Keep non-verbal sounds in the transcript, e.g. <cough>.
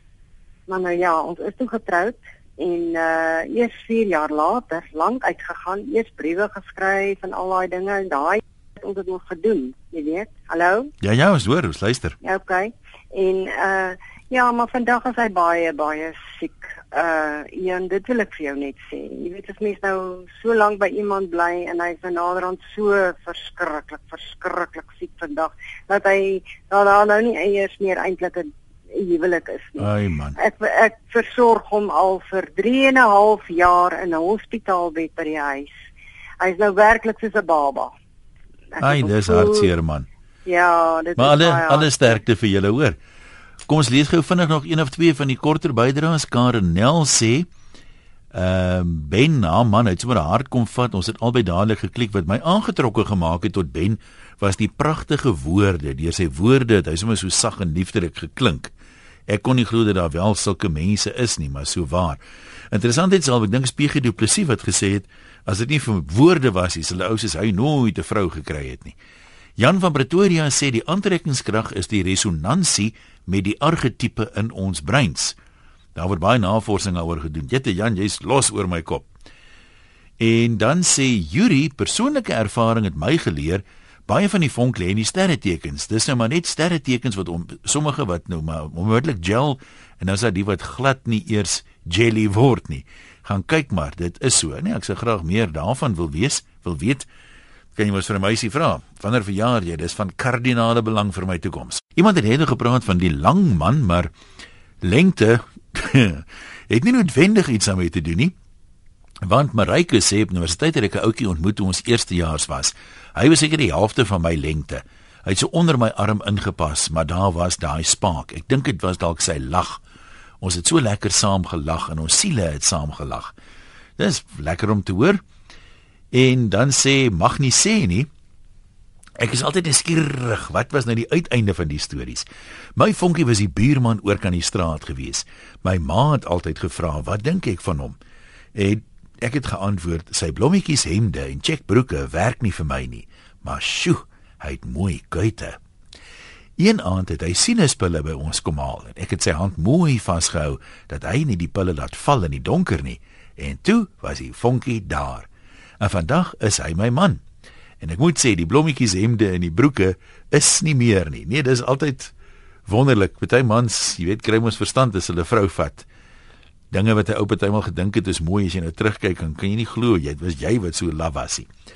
Maar nou ja, ons is toe getroud en uh eers 4 jaar later, lank uitgegaan, eers briewe geskryf en al daai dinge en daai het ons dit nog gedoen, jy weet. Hallo? Ja, ja, ons hoor, ons luister. Ja, okay. En uh ja, maar vandag is hy baie baie siek. Uh en dit wil ek vir jou net sê. Jy weet as mens nou so lank by iemand bly en hy's nou naderhand so verskriklik, verskriklik siek vandag dat hy dat daar nou nie eers meer eintlik 'n huwelik is nie. Ai man. Ek ek versorg hom al vir 3 en 'n half jaar in 'n hospitaalbed by die huis. Hy's nou werklik soos 'n baba. Ai, dis hartseer man. Ja, dit Maar is alle baie alle sterkte vir julle hoor. Kom ons lees gou vinnig nog een of twee van die korter bydraes. Karen Nel sê Ehm uh, Ben, haar man, het sommer 'n hart kom vat. Ons het albei dadelik geklik wat my aangetrokke gemaak het tot Ben was die pragtige woorde. Deur sy woorde het hy sommer so sag en liefdelik geklink. Ek kon nie glo dat daar wel sulke mense is nie, maar so waar. Interessant is al ek dink Spiegel Du Plessis wat gesê het as dit nie vir woorde was nie, sou ou soos hy nooit 'n vrou gekry het nie. Jan van Pretoria sê die aantrekkingskrag is die resonansie met die argetipe in ons breins. Daar word baie navorsing daaroor gedoen. Jette Jan, jy's los oor my kop. En dan sê Yuri, persoonlike ervaring het my geleer baie van die vonk lê in die sterretekens. Dis nou maar net sterretekens wat om, sommige wat nou maar onmiddellik gel en dan is daar die wat glad nie eers jelly word nie. Gaan kyk maar, dit is so. Nee, ek sou graag meer daarvan wil weet, wil weet. Kan jy mos vir 'n meisie vra? Wanneer verjaar jy? Dis van kardinale belang vir my toekoms. Iemand het net gepraat van die lang man, maar lengte <laughs> het nie noodwendig iets daarmee te doen nie. Want Marike sê op universiteit het ek 'n ouetjie ontmoet toe ons eerstejaars was. Hy was seker die helfte van my lengte. Hy het so onder my arm ingepas, maar daar was daai spaak. Ek dink dit was dalk sy lag. Ons het so lekker saam gelag en ons siele het saam gelag. Dis lekker om te hoor. En dan sê mag nie sê nie. Ek is altyd nuuskierig. Wat was nou die uiteinde van die stories? My vonkie was die buurman oor kan die straat gewees. My ma het altyd gevra, "Wat dink ek van hom?" En ek het geantwoord, "Sy blommetjies hemde en checkbroeke werk nie vir my nie, maar sjoe, hy het mooi kuite." Een aand het hy sinuspille by ons kom haal en ek het sy hand mooi vasgehou dat hy nie die pille laat val in die donker nie. En toe was hy vonkie daar. En vandag is hy my man. En ek moet sê die blommetjies hemde en die broeke is nie meer nie. Nee, dis altyd wonderlik. Party mans, jy weet, kry mos verstand as hulle vrou vat. Dinge wat 'n ou partymal gedink het is mooi as jy nou terugkyk en kan jy nie glo jy was jy wat so laf was nie.